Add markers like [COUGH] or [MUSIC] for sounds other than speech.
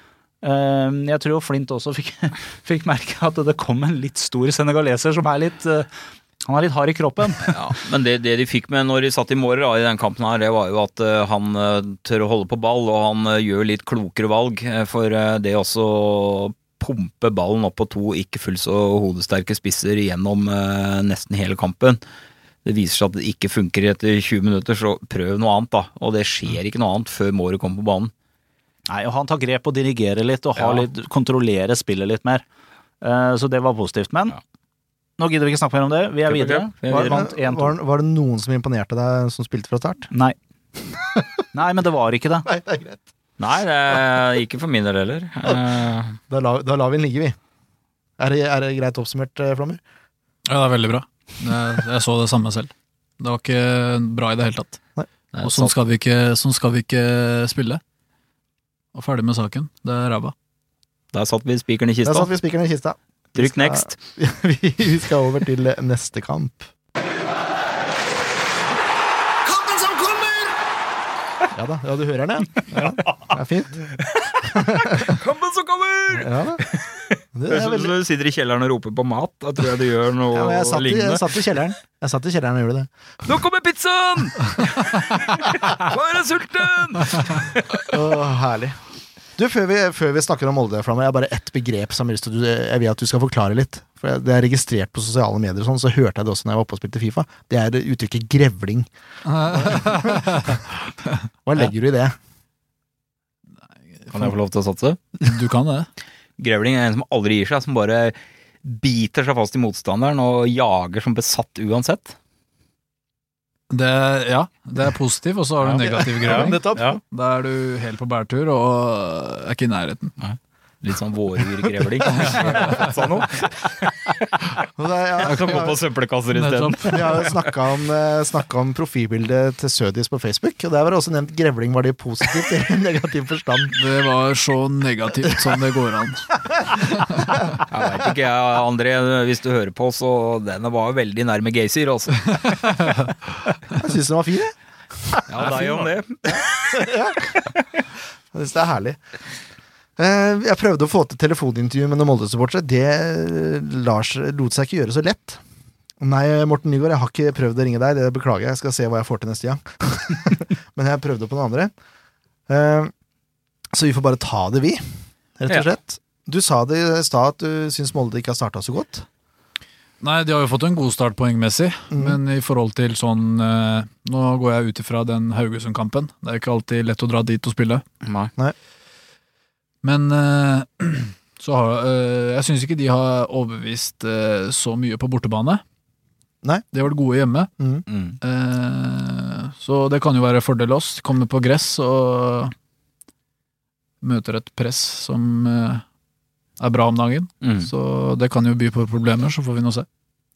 Eh, jeg tror Flint også fikk, [LAUGHS] fikk merke at det kom en litt stor senegaleser som er litt eh, Han er litt hard i kroppen. [LAUGHS] Ja, men det, det de fikk med når de satt i mårer i den kampen her, det var jo at uh, han eh, tør å holde på ball, og han uh, gjør litt klokere valg. eh, for uh, det også å pumpe ballen opp på to ikke fullt så hodesterke spisser gjennom eh, nesten hele kampen. Det viser seg at det ikke funker etter 20 minutter, så prøv noe annet, da. Og det skjer ikke noe annet før Måre kommer på banen. Nei, og Han tar grep og dirigerer litt og har Ja. litt, kontrollerer spillet litt mer. Eh, så det var positivt. Men Ja. nå gidder vi ikke snakke mer om det. Vi er er videre. Vi er Var, videre. vant 1-2. Var, var det noen som imponerte deg, som spilte fra start? Nei. [LAUGHS] Nei, men det var ikke det. Nei, det er greit. Nei, det er ikke for min del heller. [LAUGHS] Eh, Da lar vi den ligge, vi. Er det, er det greit oppsummert, eh, Flammer? Ja, det er veldig bra. Jeg, jeg så det samme selv. Det var ikke bra i det hele tatt. er Og sånn skal, vi ikke, sånn skal vi ikke spille. Og ferdig med saken. Det er ræva. Der satt vi spikeren i Der kista. satt vi spikeren i kista. Trykk next. Vi [LAUGHS] vi skal over til neste kamp. Kampen som kommer! Ja da, ja, du hører den, ja. [LAUGHS] ja det er fint. Kampen som kommer! Ja da. Det er er. Du sitter i kjelleren og roper på mat. Da tror jeg du gjør noe ja, jeg, satt lignende. jeg satt i kjelleren. Jeg satt i kjelleren og gjorde det. Nå kommer pizzaen! [LAUGHS] Nå er jeg sulten! Åh, herlig. Du, før vi, før vi snakker om Molde, Flammer, jeg har bare ett begrep som jeg vil at du skal forklare litt. For Det er registrert på sosiale medier, og sånn, så hørte jeg det også når jeg var oppe og spilte Fifa. Det er uttrykket grevling. [LAUGHS] Hva legger du i det? Kan jeg få lov til å satse? Du kan det. Grevling er en som aldri gir seg, som bare biter seg fast i motstanderen og jager som besatt uansett. det ja, det er positiv, og så har du negativ grevling. Ja, Ja. Da er du helt på bærtur og er ikke i nærheten. Litt sånn vårgrevling. [LAUGHS] Sa noe? [LAUGHS] Jeg kan går på søppelkasser isteden. Vi har jo snakka om, eh, om profilbildet til Sødis på Facebook, og der var det også nevnt grevling. Var det positivt eller negativ forstand? Det var så negativt som det går an. Jeg veit ikke, jeg, André, hvis du hører på, så den var veldig nærme Gaysir, altså. Jeg syns den var fin, jeg. Ja, deg om det. Jeg synes det er herlig. Eh, Jeg prøvde å få til telefonintervju med noen Molde-supportere. Det eh, Lars lot seg ikke gjøre så lett. Nei, Morten Nygaard, jeg har ikke prøvd å ringe deg. Det beklager jeg. Jeg skal se hva jeg får til neste gang. [LAUGHS] Men jeg prøvde på noen andre. Eh, Så vi får bare ta det, vi. Rett og slett. Du sa det i stad at du syns Molde ikke har starta så godt. Nei, de har jo fått en god start poengmessig, mm. men i forhold til sånn Nå går jeg ut ifra den Haugesund-kampen. Det er ikke alltid lett å dra dit og spille. Nei. Men eh, [CLEARS THROAT] så har eh, Jeg syns ikke de har overbevist eh, så mye på bortebane. Nei. De har vært gode hjemme, Mhm. Mm. eh, så det kan jo være fordel oss. Kommer på gress og møter et press som eh, er bra om dagen. Mm. Så det kan jo by på problemer, så får vi nå se.